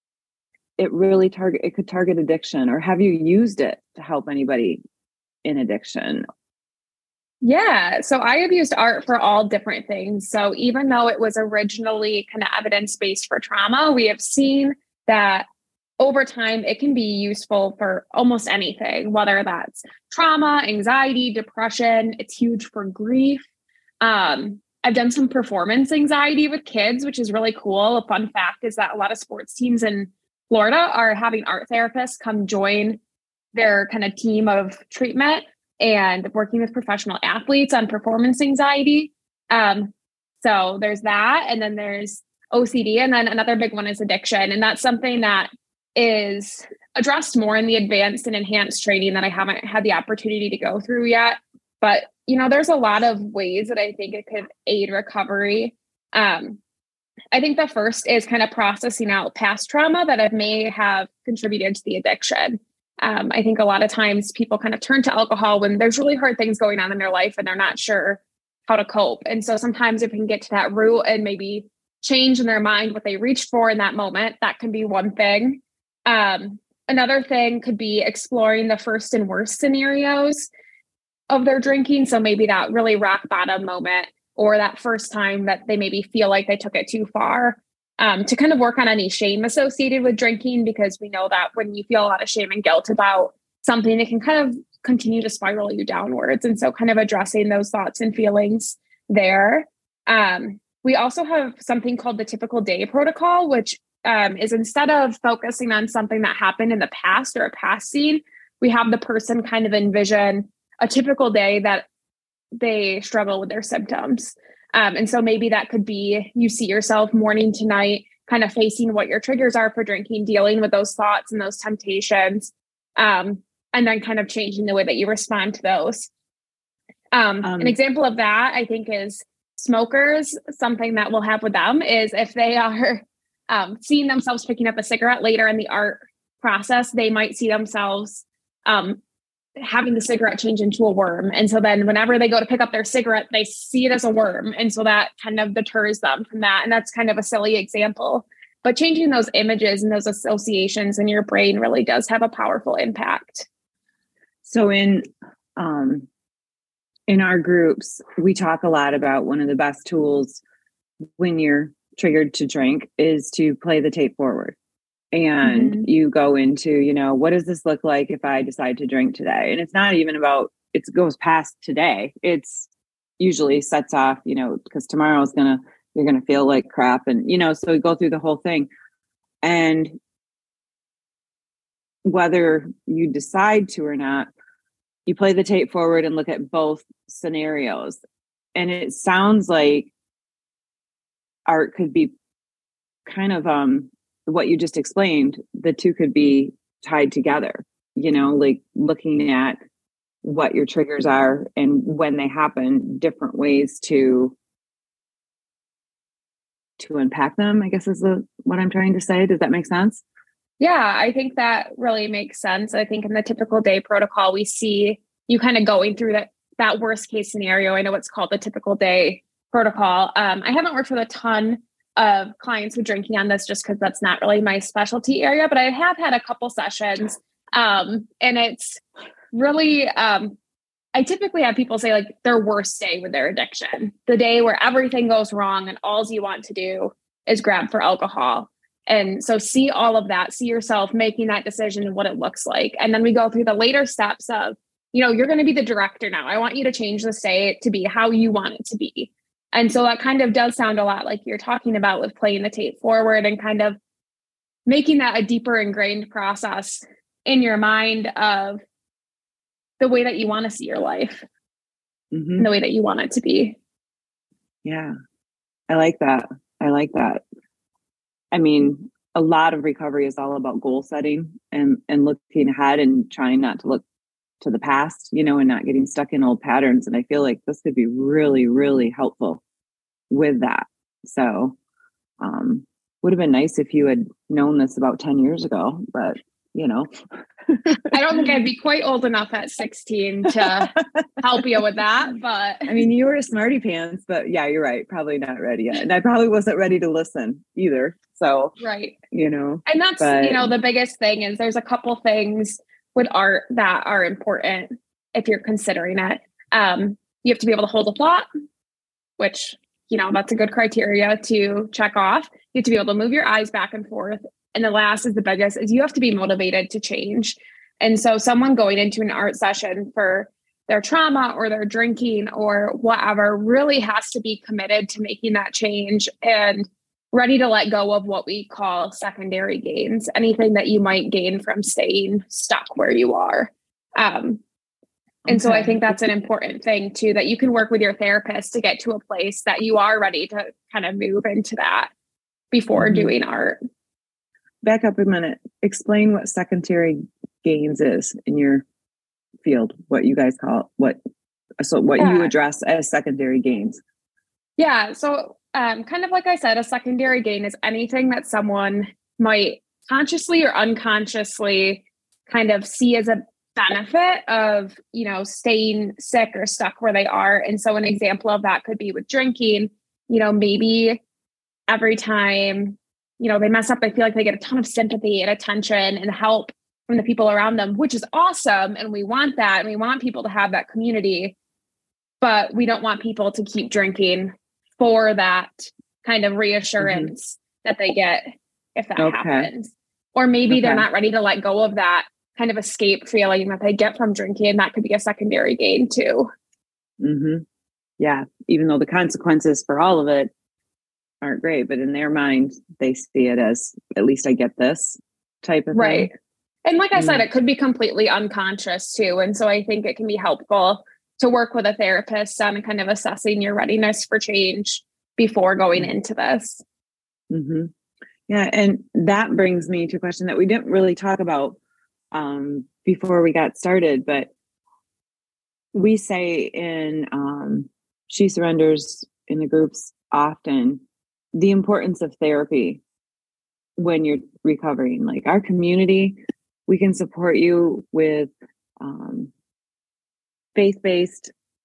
it really target it could target addiction, or have you used it to help anybody in addiction? Yeah, so I have used art for all different things. So even though it was originally kind of evidence based for trauma, we have seen that over time it can be useful for almost anything, whether that's trauma, anxiety, depression. It's huge for grief. Um, I've done some performance anxiety with kids, which is really cool. A fun fact is that a lot of sports teams in Florida are having art therapists come join their kind of team of treatment and working with professional athletes on performance anxiety. Um, so there's that. And then there's OCD. And then another big one is addiction. And that's something that is addressed more in the advanced and enhanced training that I haven't had the opportunity to go through yet. But you know, there's a lot of ways that I think it could aid recovery. Um, I think the first is kind of processing out past trauma that may have contributed to the addiction. Um, I think a lot of times people kind of turn to alcohol when there's really hard things going on in their life and they're not sure how to cope. And so sometimes if we can get to that root and maybe change in their mind what they reached for in that moment, that can be one thing. Um, another thing could be exploring the first and worst scenarios of their drinking. So maybe that really rock bottom moment or that first time that they maybe feel like they took it too far. Um, to kind of work on any shame associated with drinking, because we know that when you feel a lot of shame and guilt about something, it can kind of continue to spiral you downwards. And so, kind of addressing those thoughts and feelings there. Um, we also have something called the typical day protocol, which um, is instead of focusing on something that happened in the past or a past scene, we have the person kind of envision a typical day that they struggle with their symptoms. Um, and so maybe that could be you see yourself morning to night, kind of facing what your triggers are for drinking, dealing with those thoughts and those temptations, um, and then kind of changing the way that you respond to those. Um, um, an example of that, I think, is smokers. Something that we'll have with them is if they are um, seeing themselves picking up a cigarette later in the art process, they might see themselves um, having the cigarette change into a worm. And so then whenever they go to pick up their cigarette, they see it as a worm. And so that kind of deters them from that. And that's kind of a silly example. But changing those images and those associations in your brain really does have a powerful impact. So in um in our groups, we talk a lot about one of the best tools when you're triggered to drink is to play the tape forward. And mm-hmm. you go into you know what does this look like if i decide to drink today? And it's not even about it goes past today. It's usually sets off you know because tomorrow is gonna you're gonna feel like crap and you know so we go through the whole thing. And whether you decide to or not you play the tape forward and look at both scenarios. And it sounds like art could be kind of um what you just explained, the two could be tied together, you know, like looking at what your triggers are and when they happen, different ways to to unpack them, I guess is the what I'm trying to say. Does that make sense? Yeah, I think that really makes sense. I think in the typical day protocol, we see you kind of going through that that worst case scenario. I know it's called the typical day protocol. Um, I haven't worked with a ton of clients with drinking on this just because that's not really my specialty area, but I have had a couple sessions. Um, and it's really, um, I typically have people say like their worst day with their addiction, the day where everything goes wrong and all you want to do is grab for alcohol. And so see all of that, see yourself making that decision and what it looks like. And then we go through the later steps of, you know, you're going to be the director now. I want you to change the state to be how you want it to be. And so that kind of does sound a lot like you're talking about with playing the tape forward and kind of making that a deeper ingrained process in your mind of the way that you want to see your life mm-hmm. and the way that you want it to be. Yeah. I like that. I like that. I mean, a lot of recovery is all about goal setting and and looking ahead and trying not to look to the past, you know, and not getting stuck in old patterns. And I feel like this could be really, really helpful with that. So, um, would have been nice if you had known this about 10 years ago, but you know. I don't think I'd be quite old enough at 16 to help you with that, but I mean, you were a smarty pants, but yeah, you're right. Probably not ready yet. And I probably wasn't ready to listen either. So, right. You know, and that's, but, you know, the biggest thing is there's a couple things with art that are important if you're considering it. Um, you have to be able to hold a thought, which, you know, that's a good criteria to check off. You have to be able to move your eyes back and forth. And the last is the biggest is you have to be motivated to change. And so someone going into an art session for their trauma or their drinking or whatever really has to be committed to making that change and ready to let go of what we call secondary gains anything that you might gain from staying stuck where you are. Um, and okay. so i think that's an important thing too that you can work with your therapist to get to a place that you are ready to kind of move into that before mm-hmm. doing art back up a minute. Explain what secondary gains is in your field. What you guys call what? So what yeah. you address as secondary gains. Yeah. So um, kind of like I said, a secondary gain is anything that someone might consciously or unconsciously kind of see as a benefit of you know staying sick or stuck where they are and so an example of that could be with drinking you know maybe every time you know, they mess up, they feel like they get a ton of sympathy and attention and help from the people around them, which is awesome. And we want that. And we want people to have that community. But we don't want people to keep drinking for that kind of reassurance mm-hmm. that they get if that okay. happens. Or maybe okay. they're not ready to let go of that kind of escape feeling that they get from drinking. That could be a secondary gain too. Mm-hmm. Yeah. Even though the consequences for all of it aren't great, but in their mind, they see it as at least I get this type of right. Thing. And like I said, mm. it could be completely unconscious too. And so I think it can be helpful to work with a therapist on kind of assessing your readiness for change before going into this. Mm-hmm. Yeah. And that brings me to a question that we didn't really talk about um, before we got started, but we say in um, She Surrenders in the groups often the importance of therapy when you're recovering. Like our community, we can support you with um, faith based